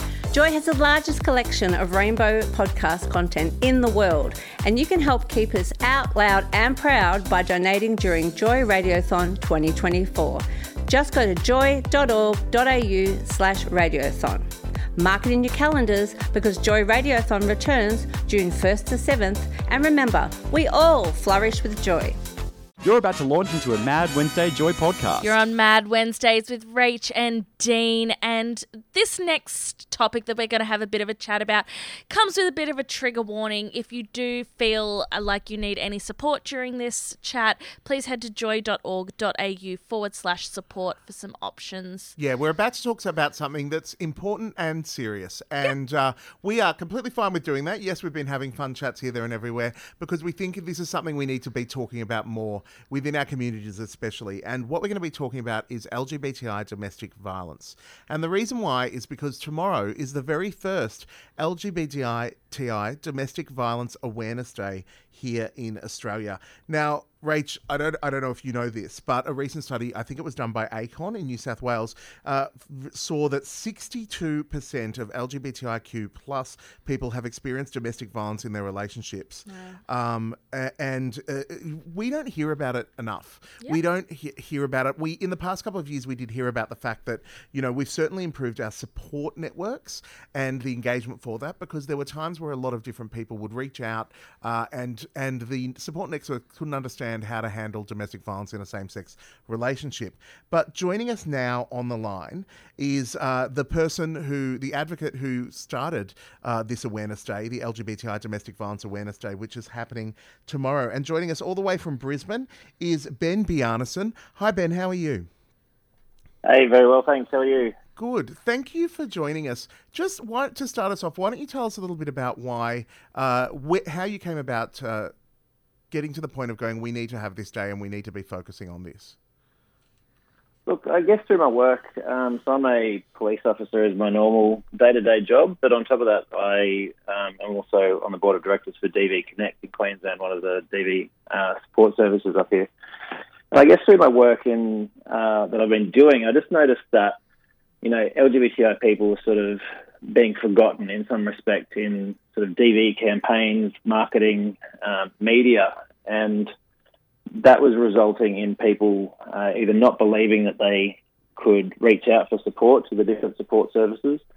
Joy has the largest collection of rainbow podcast content in the world, and you can help keep us out loud and proud by donating during Joy Radiothon 2024. Just go to joy.org.au slash radiothon. Mark it in your calendars because Joy Radiothon returns June 1st to 7th, and remember, we all flourish with joy. You're about to launch into a Mad Wednesday Joy podcast. You're on Mad Wednesdays with Rach and Dean, and this next topic that we're going to have a bit of a chat about comes with a bit of a trigger warning. If you do feel like you need any support during this chat, please head to joy.org.au forward slash support for some options. Yeah, we're about to talk about something that's important and serious, and uh, we are completely fine with doing that. Yes, we've been having fun chats here, there, and everywhere because we think this is something we need to be talking about more within our communities, especially. And what we're going to be talking about is LGBTI domestic violence. And the reason why is because tomorrow is the very first LGBTI Domestic Violence Awareness Day here in Australia. Now, Rach, I don't, I don't know if you know this, but a recent study, I think it was done by ACON in New South Wales, uh, saw that 62% of LGBTIQ plus people have experienced domestic violence in their relationships. Um, and uh, we don't hear about it enough. Yep. We don't he- hear about it. We in the past couple of years, we did hear about the fact that you know we've certainly improved our support networks and the engagement for that because there were times where a lot of different people would reach out uh, and and the support network couldn't understand how to handle domestic violence in a same sex relationship. But joining us now on the line is uh, the person who, the advocate who started uh, this awareness day, the LGBTI Domestic Violence Awareness Day, which is happening tomorrow. And joining us all the way from Brisbane is Ben Bjarnesen. Hi, Ben, how are you? Hey, very well, thanks. How are you? Good. Thank you for joining us. Just want to start us off, why don't you tell us a little bit about why, uh, wh- how you came about uh, getting to the point of going, we need to have this day and we need to be focusing on this? Look, I guess through my work, um, so I'm a police officer as my normal day-to-day job, but on top of that, I um, am also on the board of directors for DV Connect in Queensland, one of the DV uh, support services up here. And I guess through my work in uh, that I've been doing, I just noticed that you know, LGBTI people were sort of being forgotten in some respect in sort of DV campaigns, marketing, um, media, and that was resulting in people uh, either not believing that they could reach out for support to the different support services,